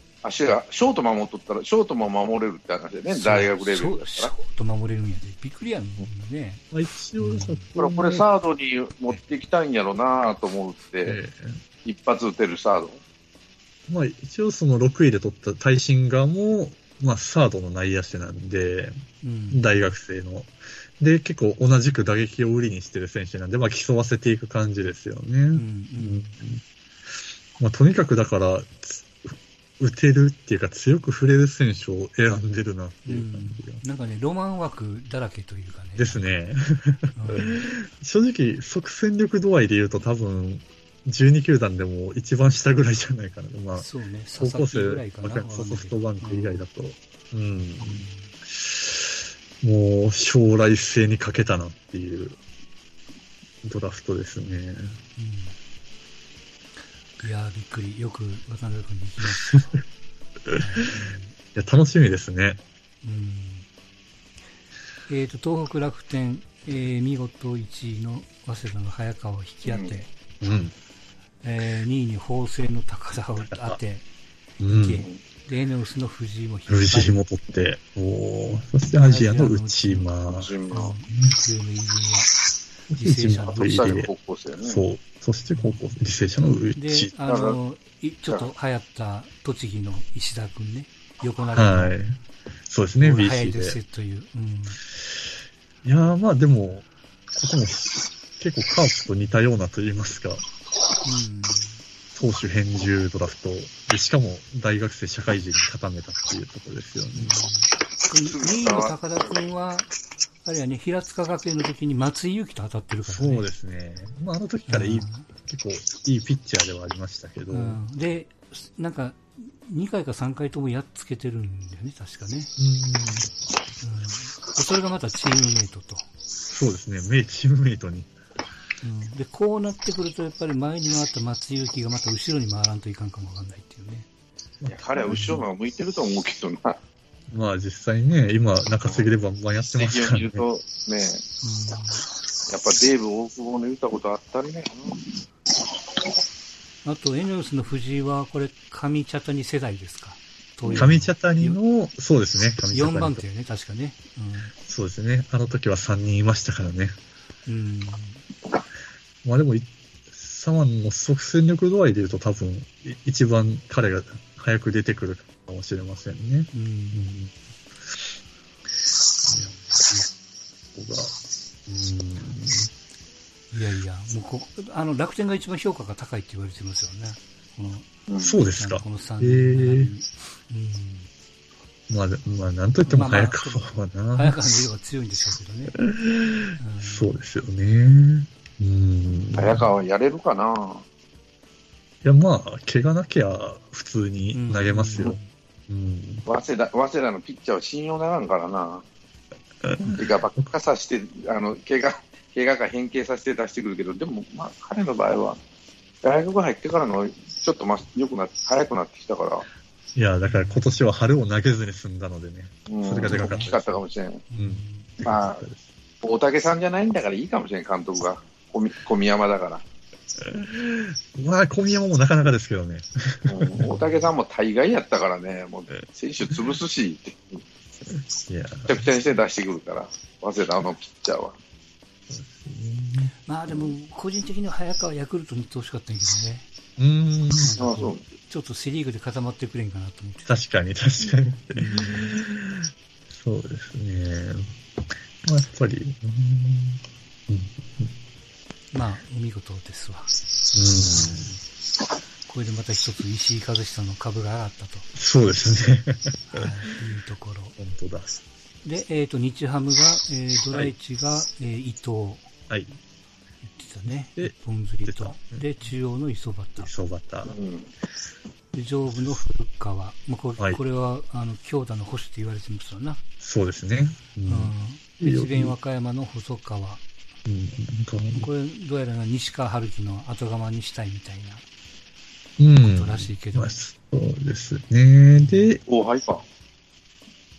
足が、ショート守っとったら、ショートも守れるって話でね、大学レベルだそうかショら。ット守れるんやで、びっくりやんもんね。まあ、一応、そこれ、これサードに持ってきたんやろなと思って、え一発打てるサード。えまあ、一応その6位で取った耐震側も、まあ、サードの内野手なんで、うん、大学生の。で、結構同じく打撃を売りにしてる選手なんで、まあ、競わせていく感じですよね。うん、う。うんんまあ、とにかくだから、つ打てるっていうか、強く振れる選手を選んでるなっていう感じが。なんかね、ロマン枠だらけというかね。ですね。うん正直、即戦力度合いで言うと多分、12球団でも一番下ぐらいじゃないかな。まあ、そうね、高佐校々木生ぐらいか、な。若いソフトバンク以外だ。だと。うん。もう、将来性に欠けたなっていうドラフトですね。うんいやー、びっくり。よく渡辺君に行きま した。はいいや、楽しみですね。うんえー、と東北楽天、えー見事1位の早稲田の早川を引き当て、うんうん。えー2位に法政の高田を当て、うでん。レネオスの藤井も引っ張り藤井も取って、おーそしてアジアの内う間。ん。うん上の偉人内あ間とと国入際江の。高校生ね。そう。そして高校、履正社の内は。で、あの、いちょっと流行った栃木の石田君ね、横並び。はい。そうですね、もう早 BC いでで。すよという。うん。いやー、まあでも、ここも結構カープと似たようなと言いますか、投手編集ドラフト。で、しかも大学生社会人に固めたっていうところですよね。 2位の高田君は、あれやね、平塚学園の時に松井裕樹と当たってるからそね。うですね。まああの時からいい、結構いいピッチャーではありましたけど、うんうんで、なんか、2回か3回ともやっつけてるんだよね、確かね。うんうんでそれがまたチームメイトと。そうですね、名チームメイトに。うんで、こうなってくると、やっぱり前に回った松井裕樹がまた後ろに回らんといかんかもわかんないっていうね。いや彼は後ろの方が向いてると思うけどな。まあ実際ね、今、中継ぎでバンバンやってます敵をから見ねる。と、ね、やっぱデーブ大久保の言ったことあったりね。うん、あと、エネオスの藤井は、これ、上茶谷世代ですか。上茶谷の、そうですね、上茶4番手谷よね、確かね。そうですね、あの時は3人いましたからね。うん。うん。まあでも、い左腕の即戦力度合いで言うと多分、い一番彼が早く出てくるかもしれませんね。ううんん。いやここが、うんいやいや、もうこ、あの、楽天が一番評価が高いって言われてますよね。この、うんそうですかこ。の3へー人。まあ、まあ、なんといってもまあまあ早川はうん。な。早川の色が強いんでしょうけどね。うんそうですよね。うん。早い川やれるかなや、まあ、怪我なきゃ普通に投げますよ。うん。早稲田、早稲田のピッチャーは信用ならんからな。てか、ばっかさして、あの、怪我、怪我か変形させて出してくるけど、でも、まあ、彼の場合は、大学入ってからの、ちょっとま、良くなって、早くなってきたから、いや、だから今年は春を投げずに済んだのでね。うん、それがでかかった大きかったかもしれん。うん。うんまあ大竹さんじゃないんだからいいかもしれん、監督が。小み小宮山だから。まあ、小宮山もなかなかですけどね。うん大竹さんも大概やったからね、もう選手潰すし、めいや。ちゃくちゃにして出してくるから、早稲田のピッチャーは。まあでも、個人的には早川ヤクルトに行ってほしかったんやけどね。うん。ああそうちょっとセリーグで固まってくれんかなと思って。確かに、確かに。そうですね。まあ、やっぱり、うん。うんまあ、お見事ですわ。これでまた一つ石井和久の株が上がったと。そうですね。 はい、いうところ。本当だ。で、えっ、と、日ハムが、えー、ドライチが、えー伊藤、言はい。ってたね。で一本釣りと出。たで、中央の磯端。そばた。うんで、上部の古川。まあ、これ,、はいこれは、あの、強打の星って言われてますよな。そうですね。う。うんん。で、智弁和歌山の細川。うんなんかこれ、どうやらな西川春樹の後釜にしたいみたいな。うんことらしいけどまあそうですね。で、後輩か。